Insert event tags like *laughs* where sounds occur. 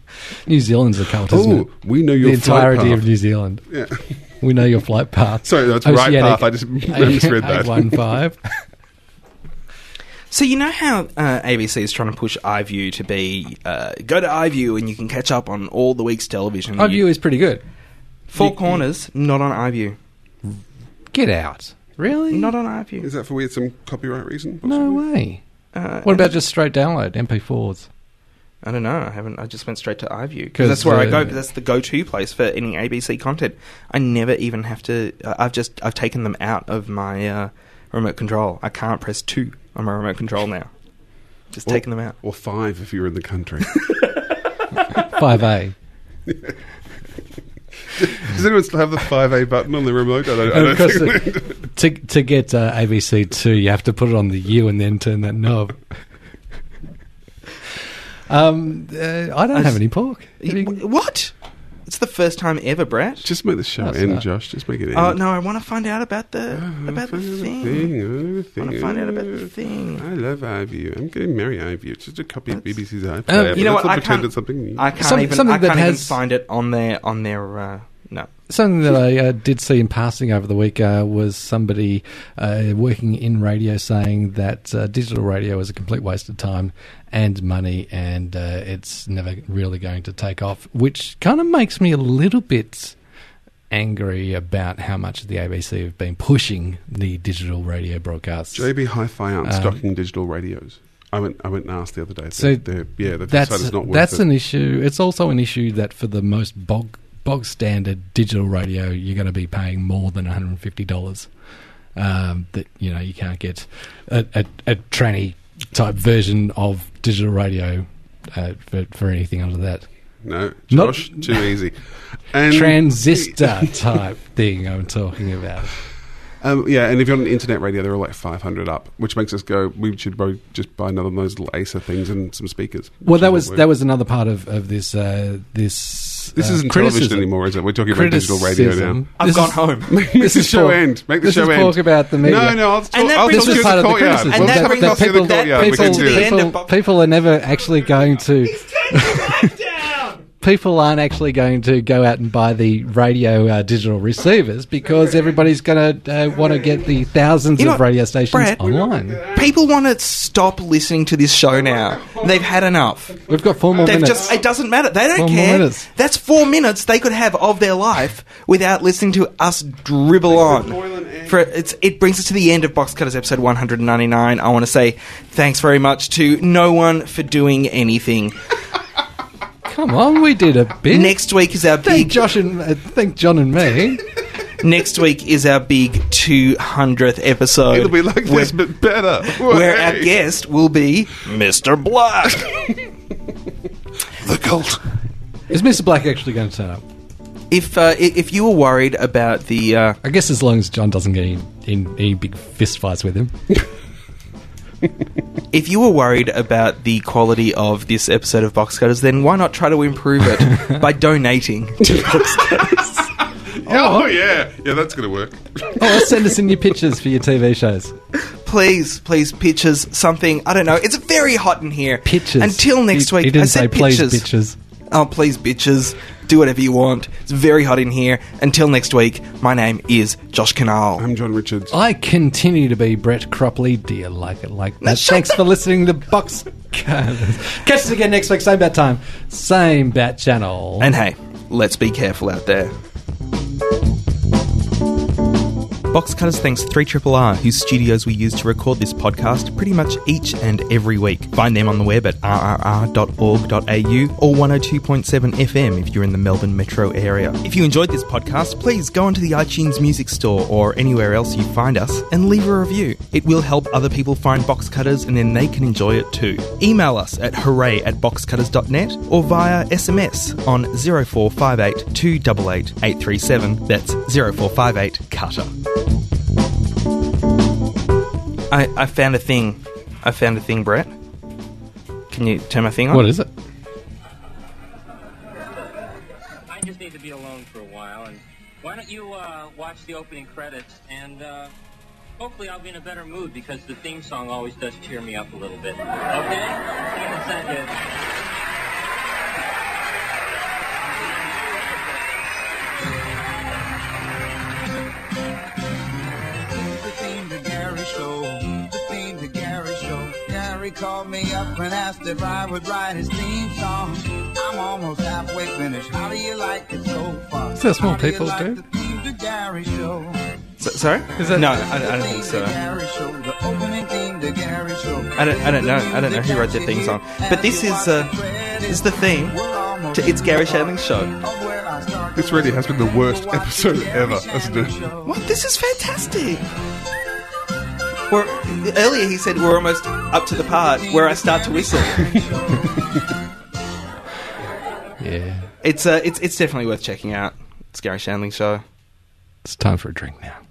New Zealand's a cult, isn't oh, it? we know The your flight entirety path. of New Zealand. Yeah. We know your flight path. *laughs* Sorry, that's right path. I just- I misread that. One *laughs* five. So you know how uh, ABC is trying to push iView to be uh, go to iView and you can catch up on all the week's television. You- iView is pretty good. Four Corners, not on iView. Get out. Really? Not on iView. Is that for weird some copyright reason? No way. Uh, What about just straight download *laughs* MP4s? I don't know. I haven't. I just went straight to iView 'Cause, because that's where I uh, go. That's the go-to place for any ABC content. I never even have to. Uh, I've just. I've taken them out of my uh, remote control. I can't press two on my remote control now. Just Well- taking them out. Or five if you're in the *laughs* country. Five A. Does anyone still have the 5A button on the remote? I don't, I And don't of course, think uh, to to get uh, ABC two, you have to put it on the U and then turn that *laughs* knob. Um, uh, I don't have any pork. Have Y- you- wh- What? It's the first time ever, Brett. Just make the show That's end, not- Josh. Just make it end. Oh no! I want to find out about the Oh, about the find out thing. thing, oh, the I want to thing, find out about oh. the thing. I love iView. I'm going to marry iView. It's just a copy of BBC's iPlayer. Um, but you know let's what? not I pretend can't. it's something new. I can't Some- even. something I that can't even has- find it on their on their. Uh, no. Something that I uh, did see in passing over the week uh, was somebody uh, working in radio saying that uh, digital radio is a complete waste of time and money, and uh, it's never really going to take off. Which kind of makes me a little bit angry about how much the ABC have been pushing the digital radio broadcasts. JB Hi-Fi aren't Um, stocking digital radios. I went. I went and asked the other day. So So they're, yeah, they've that's decided it's not worth that's it. an issue. It's also an issue that for the most bog bog standard digital radio, you're going to be paying more than 150 dollars. Um, that you know you can't get a, a, a tranny type version of digital radio uh, for for anything under that. No, Not- Josh, too easy. *laughs* And- transistor type thing I'm talking about. Um, yeah, and if you're on internet radio, they're all like 500 up, which makes us go, we should probably just buy another one of those little Acer things and some speakers. Well, which that is was what we- that was another part of of this uh, this. This uh, isn't criticism. television anymore, is it? We're talking about digital radio now. Criticism. I've This gone is- home. Make *laughs* this the is show talk- end. Make the this show is end. talk about the media. No, no, I'll talk- And that I'll brings talk us to part the of the courtyard. criticism. We'll And that talk brings to us to the the- that courtyard. We brings can us to do the it. end people, people are never actually going to. People aren't actually going to go out and buy the radio uh, digital receivers because everybody's going to uh, want to get the thousands You know of what, radio stations Brad? online. People want to stop listening to this show now. They've had enough. We've got four more They've minutes. just, it doesn't matter. They don't Four more care. minutes. That's four minutes they could have of their life without listening to us dribble on. For it's, it brings us to the end of Box Cutters episode 199. I want to say thanks very much to no one for doing anything. Come on, we did a bit. Next week is our thank big Josh and uh, thank John and me. Next week is our big 200th episode. It'll be like where, this, but better. *laughs* where our Way. guest will be Mr. Black. The cult. Is Mr. Black actually going to turn up? If uh, i- if you were worried about the, uh, I guess as long as John doesn't get in, in any big fist fights with him. if you were worried about the quality of this episode of Box Cutters, then why not try to improve *laughs* it by donating to Box Cutters? *laughs* Oh, yeah. Yeah, that's going to work. Oh, send us in your pictures for your TV shows. Please, please, pictures, something. I don't know. It's very hot in here. Pictures. Until next He- week. he didn't I said say please, pictures. bitches. Oh, please, bitches. Do whatever you want. It's very hot in here. Until next week, my name is Josh Canal. I'm John Richards. I continue to be Brett Cropley. Do you like it like that? Thanks for listening to Box Cutters. Catch us again next week, same bat time, same bat channel. And hey, let's be careful out there. Box Cutters thanks 3RRR, whose studios we use to record this podcast pretty much each and every week. Find them on the web at rrr.org.au or 102.7 FM if you're in the Melbourne metro area. If you enjoyed this podcast, please go onto the iTunes Music Store or anywhere else you find us and leave a review. It will help other people find Box Cutters and then they can enjoy it too. Email us at hooray at boxcutters.net or via SMS on 0458 288 837. That's 0458 Cutter. I, I found a thing. I found a thing, Brett. Can you turn my thing on? What is it? I just need to be alone for a while, and why don't you uh, watch the opening credits, and uh, hopefully I'll be in a better mood because the theme song always does cheer me up a little bit. Okay? I'm gonna send it. The theme to Gary Show. The theme to Gary Show. Gary called me up and asked if I would write his theme song. I'm almost halfway finished. How do you like it so far? Is that How what do you people like do? the theme to Gary Show? S- sorry? Is that- no, I, I don't think so. Gary Show. The opening theme to Gary Show. I don't, I don't know. I don't know who wrote their theme song. But this is uh, is the theme to It's Gary Shandling's show. This really has been the worst episode ever, hasn't it? What? This is fantastic. We're, earlier he said we're almost up to the part where I start to *laughs* whistle. Yeah. it's uh, it's it's definitely worth checking out. It's Gary Shandling show. It's time for a drink now.